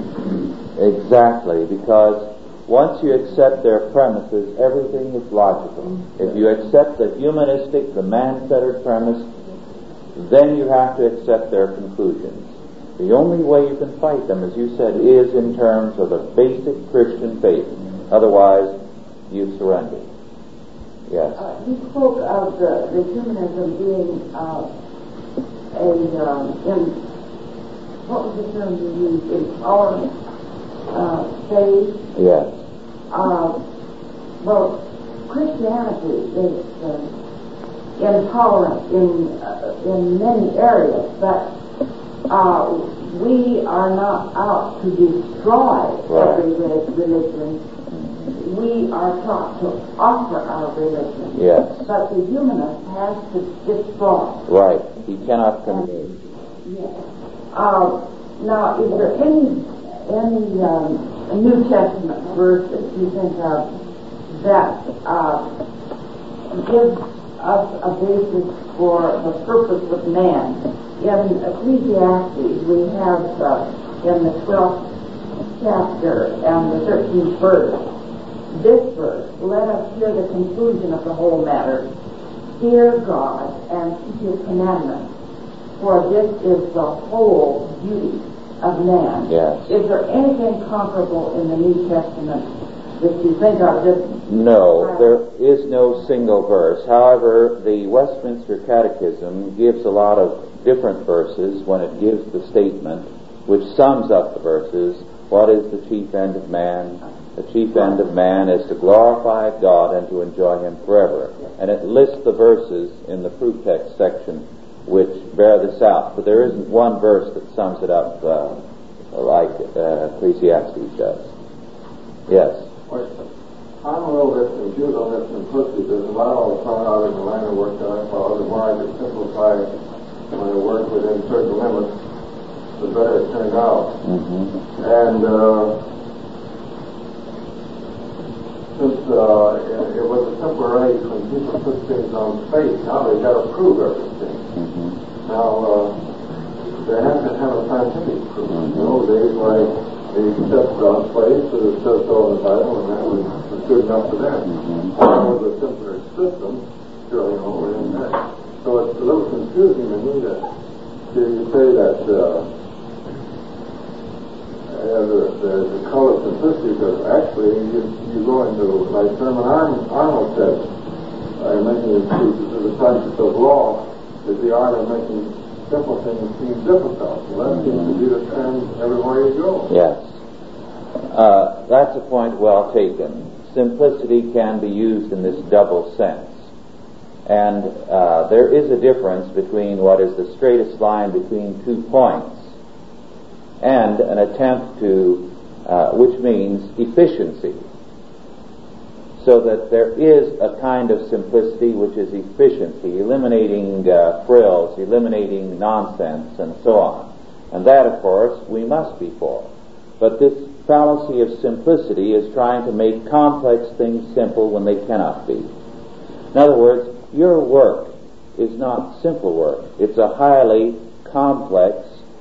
Exactly, because once you accept their premises, everything is logical. If you accept the humanistic, the man-centered premise, then you have to accept their conclusions. The only way you can fight them, as you said, is in terms of the basic Christian faith. Otherwise, you surrender. Yes. Uh, spoke of the, the humanism being uh, a, um, in, what was the term you used, intolerant uh, faith. Yes. Uh, well, Christianity is uh, intolerant in, uh, in many areas, but uh, we are not out to destroy Right. every religion. We are taught to offer our religion. Yes. But the humanist has to destroy. Right. He cannot convey. Yes. Uh, now, is there any any um, New Testament verse that you think of that uh, gives us a basis for the purpose of man? In Ecclesiastes, we have uh, in the 12th chapter and the 13th verse, this verse, let us hear the conclusion of the whole matter. Fear God and keep his commandments, for this is the whole duty of man. Yes. Is there anything comparable in the New Testament that you think of just No, there is no single verse. However, the Westminster Catechism gives a lot of different verses when it gives the statement which sums up the verses. What is the chief end of man? The chief end of man is to glorify God and to enjoy Him forever. And it lists the verses in the proof text section which bear this out. But there isn't one verse that sums it up uh, like uh, Ecclesiastes does. Yes. I don't know that the Jews on that simplicity, because what I always found out in the line of work that I followed, the more I could simplify my work within certain limits, the better it turned out. hmm And uh, since uh, it, it was a simpler age when people put things on faith, now they've got to prove everything. hmm Now, uh, they have to have a scientific proof. In the old days, like, accept God's place, so mm-hmm. it says so the Bible, and that was, good enough for them. That was a simpler system, surely over in that. So it's a little confusing to me that to say that uh, uh, the, the, the color simplicity, because actually you, you go into, like Thurman Arnold, Arnold said, uh, making the, the practice of law is the art of making simple things seem difficult. Well, that seems to be the trend everywhere you go. Yes. Uh, that's a point well taken. Simplicity can be used in this double sense. And uh, there is a difference between what is the straightest line between two points and an attempt to, uh, which means efficiency. so that there is a kind of simplicity which is efficiency, eliminating uh, frills, eliminating nonsense, and so on. And that, of course, we must be for. But this fallacy of simplicity is trying to make complex things simple when they cannot be. In other words, your work is not simple work. It's a highly complex,